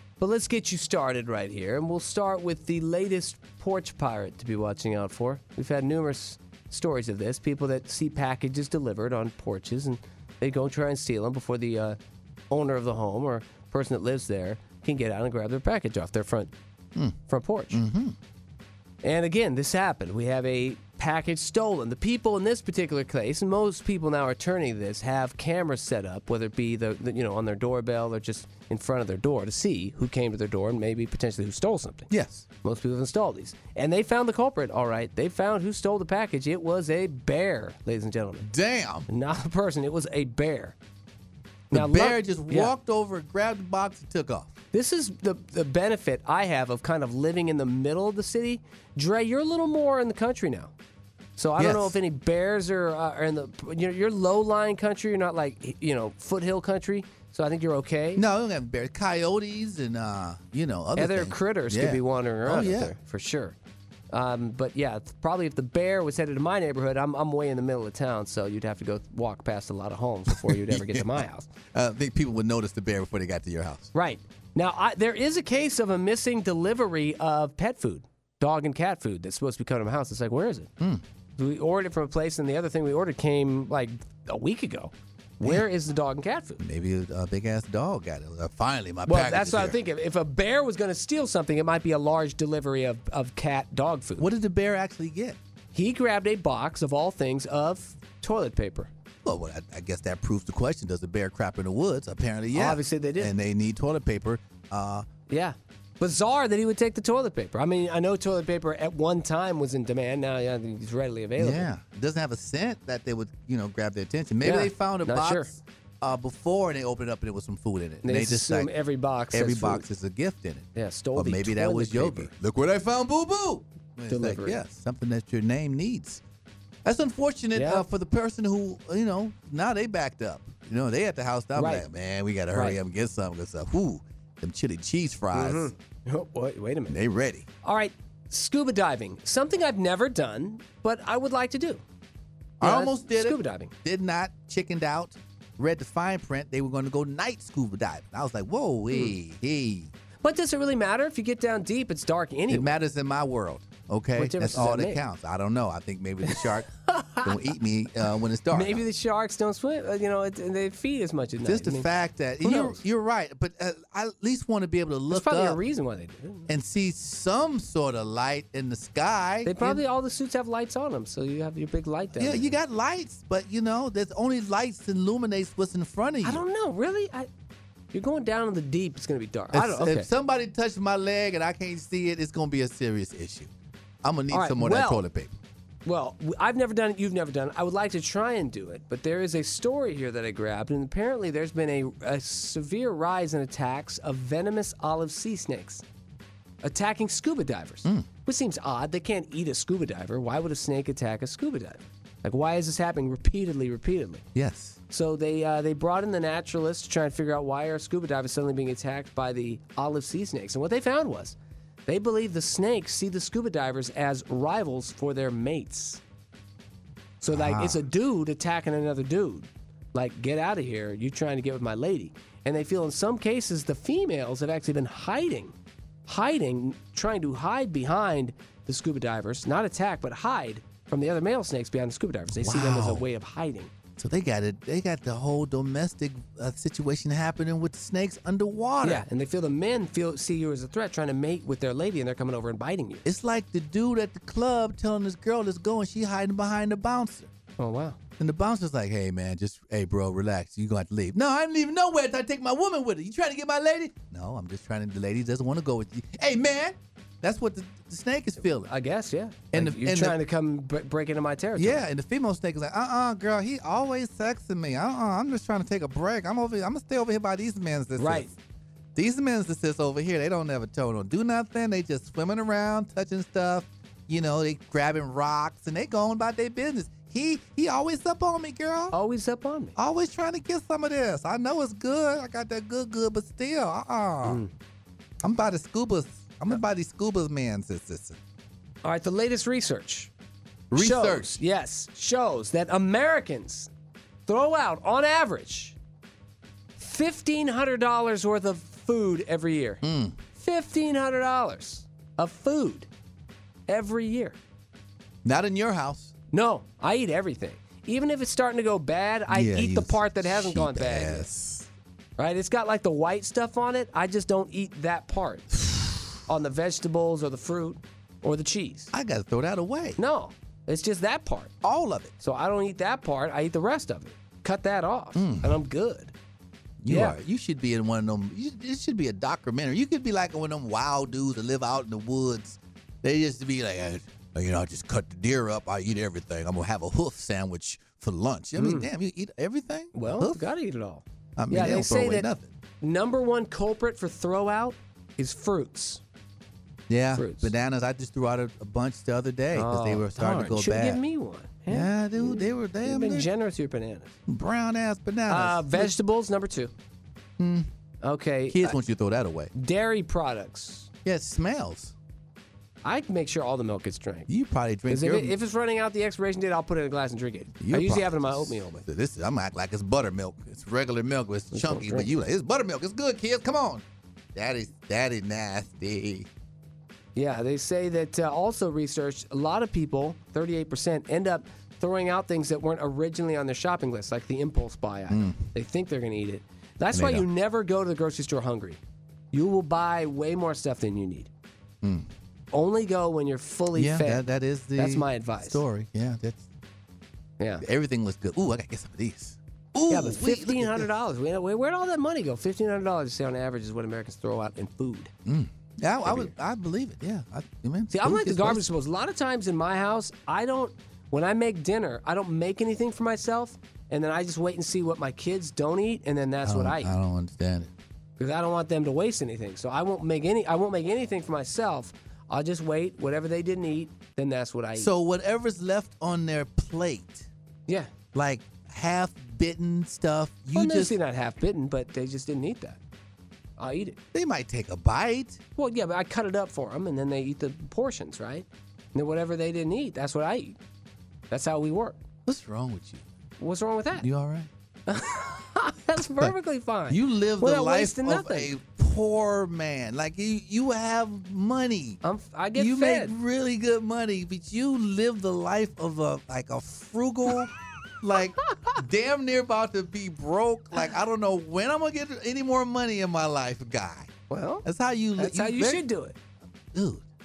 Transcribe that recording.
But let's get you started right here, and we'll start with the latest porch pirate to be watching out for. We've had numerous stories of this people that see packages delivered on porches and they go and try and steal them before the uh, owner of the home or person that lives there can get out and grab their package off their front front porch. Mm-hmm. And again, this happened. We have a package stolen. The people in this particular case, and most people now are turning to this, have cameras set up, whether it be the, the you know on their doorbell or just in front of their door to see who came to their door and maybe potentially who stole something. Yes. Most people have installed these, and they found the culprit. All right, they found who stole the package. It was a bear, ladies and gentlemen, Damn. not a person. It was a bear. The Now, bear luck- just yeah. walked over, grabbed the box, and took off. This is the, the benefit I have of kind of living in the middle of the city. Dre, you're a little more in the country now. So I don't know Yes. if any bears are, uh, are in the you know, you're low lying country. You're not like you know foothill country. So I think you're okay. No, we don't have bears. Coyotes and uh, you know other, other things. critters Yeah. could be wandering Oh around out yeah. there for sure. Um, but yeah, th- probably if the bear was headed to my neighborhood, I'm, I'm way in the middle of town, so you'd have to go th- walk past a lot of homes before you'd ever get to my house. Uh, I think people would notice the bear before they got to your house. Right. Now, I, there is a case of a missing delivery of pet food, dog and cat food that's supposed to be coming to my house. It's like, where is it? Hmm. We ordered it from a place, and the other thing we ordered came like a week ago. Where is the dog and cat food? Maybe a, a big ass dog got it. Uh, finally, my Well, package that's is what here. I'm thinking. If a bear was going to steal something, it might be a large delivery of, of cat dog food. What did the bear actually get? He grabbed a box of all things of toilet paper. Well, well I, I guess that proves the question. Does the bear crap in the woods? Apparently, yeah. Obviously, they did. And they need toilet paper. Uh, Yeah. Bizarre that he would take the toilet paper. I mean, I know toilet paper at one time was in demand. Now yeah, I think it's readily available. yeah. It doesn't have a scent that they would, you know, grab their attention. Maybe Yeah, they found a not box sure. uh, before and they opened it up and there was some food in it. They, And just assume like, every box. every has box food. is a gift in it. Yeah, stole Or the maybe that toilet was paper. yogurt. Look what I found, boo boo. It's like, Delivery. yeah, something that your name needs. That's unfortunate Yeah. uh, for the person who, you know, now they backed up. You know, they at the house. now I'm Right. like, man, we got to hurry Right. up and get something. Cause, uh, whew, them chili cheese fries, Oh, wait, wait a minute. they ready. All right, scuba diving. Something I've never done, but I would like to do. I Yeah, almost did scuba it. diving. Did not. Chickened out. Read the fine print. They were going to go night scuba diving. I was like, whoa, Hmm. hey, hey. But does it really matter if you get down deep? It's dark It anyway. matters in my world. Okay, What difference that's does all that that, make? counts. I don't know. I think maybe the shark don't eat me uh, when it's dark. Maybe the sharks don't swim. uh, You know, it, and they feed as much at night. just the I mean, fact that who you're, knows? you're right, but uh, I at least want to be able to There's look probably a up reason why they do. it. and see some sort of light in the sky. They And- probably all the suits have lights on them, so you have your big light down. yeah, there. you got lights, but you know, there's only lights that illuminates what's in front of you. I don't know, really. I, you're going down in the deep. It's gonna be dark. If, I don't. Okay. if somebody touched my leg and I can't see it, it's gonna be a serious issue. I'm gonna need All right, some more of that well- toilet paper. Well, w- I've never done it. You've never done it. I would like to try and do it, but there is a story here that I grabbed, and apparently there's been a, a severe rise in attacks of venomous olive sea snakes attacking scuba divers, which seems odd. They can't eat a scuba diver. Why would a snake attack a scuba diver? Like, why is this happening repeatedly, repeatedly? Yes. So they uh, they brought in the naturalist to try and figure out why are scuba divers suddenly being attacked by the olive sea snakes. And what they found was they believe the snakes see the scuba divers as rivals for their mates. So like it's a dude attacking another dude. Like get out of here, you trying to get with my lady. And they feel in some cases the females have actually been hiding, hiding, trying to hide behind the scuba divers, not attack but hide from the other male snakes behind the scuba divers. They see them as a Wow. way of hiding. So they got it. They got the whole domestic uh, situation happening with the snakes underwater. Yeah, and they feel the men feel see you as a threat, trying to mate with their lady, and they're coming over and biting you. It's like the dude at the club telling this girl let's go, and she hiding behind the bouncer. Oh wow! And the bouncer's like, "Hey man, just hey bro, relax. You gonna have to leave. No, I didn't even know where to take my woman with her. You trying to get my lady? No, I'm just trying to. The lady doesn't want to go with you. Hey man, that's what the, the snake is feeling. I guess yeah. And Like, the- you're and the- trying to come b- break into my territory. Yeah, and the female snake is like, uh uh girl, he always sexing me. Uh uh-uh, uh, i am just trying to take a break. I'm over I'm gonna stay over here by these men's that Right. sits. These men's that sits over here, they don't ever toe, don't do nothing. They just swimming around, touching stuff, you know, they grabbing rocks and they going about their business. He he always up on me, girl. always up on me. Always trying to get some of this. I know it's good. I got that good good, but still, uh uh-uh. uh. Mm. I'm by the scubas. I'm about these scubas, man, sis. sis. All right, the latest research Research. shows, yes, shows that Americans throw out on average $1500 worth of food every year. Hmm. $1500 of food every year. Not in your house. No, I eat everything. Even if it's starting to go bad, I Yeah, eat you the part that hasn't gone cheap bad. yet. ass. Right? It's got like the white stuff on it. I just don't eat that part on the vegetables or the fruit or the cheese. I gotta throw that away. No, it's just that part. All of it. So I don't eat that part. I eat the rest of it. Cut that off, Hmm. and I'm good. You Yeah. are. You should be in one of them. You, it should be a documentary. You could be like one of them wild dudes that live out in the woods. They just be like, eh, you know, I just cut the deer up. I eat everything. I'm gonna have a hoof sandwich for lunch. I mean, damn, you eat everything. A Mm. Well, hoof? gotta eat it all. I mean, yeah, they, they don't throw say away that- nothing. Number one culprit for throwout is fruits. Yeah, fruits. bananas. I just threw out a, a bunch the other day because they Oh, were starting darn. to go Should've bad. given me one. Yeah, yeah, dude, they were damn You've been near generous with your bananas. brown ass Uh, bananas. vegetables, number two. Hmm. Okay. uh, Kids want you to throw that away. Dairy products. Yeah, it smells. I make sure all the milk gets drank. You probably drink Because if, your it, if it's running out the expiration date, I'll put it in a glass and drink it. You I usually probably have it in my just- oatmeal. But This is, I'm gonna act like it's buttermilk. It's regular milk, but it's chunky. But you like it's buttermilk. It's good, kids. Come on. That is that is nasty. yeah, they say that uh, also research a lot of people, 38%, end up throwing out things that weren't originally on their shopping list, like the impulse buy item. Hmm. They think they're going to eat it. That's And why they you don't. never go to the grocery store hungry. You will buy way more stuff than you need. Only go when you're fully Hmm. yeah, fed. that, that is the That's my advice. Story. Yeah, that's yeah. everything looks good. Ooh, I gotta get some of these. Ooh, Yeah, but wait, look at fifteen hundred dollars. Where'd all that money go? Fifteen hundred dollars, say on average, is what Americans throw out in food. this. Yeah, I, I would. I believe it. Yeah. I, I mean, See, I'm food like the gets garbage wasted. disposal. A lot of times in my house, I don't. When I make dinner, I don't make anything for myself, and then I just wait and see what my kids don't eat, and then that's I what don't, I I eat don't understand it. because I don't want them to waste anything. So I won't make any. I won't make anything for myself. I'll just wait. Whatever they didn't eat, then that's what I eat. So whatever's left on their plate, yeah, like half bitten stuff, you well, they're just usually not half bitten, but they just didn't eat that. I'll eat it. they might take a bite. Well, yeah, but I cut it up for them, and then they eat the portions, right? And then whatever they didn't eat, that's what I eat. That's how we work. What's wrong with you? What's wrong with that? You all right? that's perfectly fine. You live We're the not life wasting of nothing. a poor man. Like you, you have money. I'm, I Um, get you fed. make really good money, but you live the life of a like a frugal, like damn near about to be broke. Like I don't know when I'm gonna get any more money in my life, guy. well, That's how you. li- that's how you very- should do it. dude.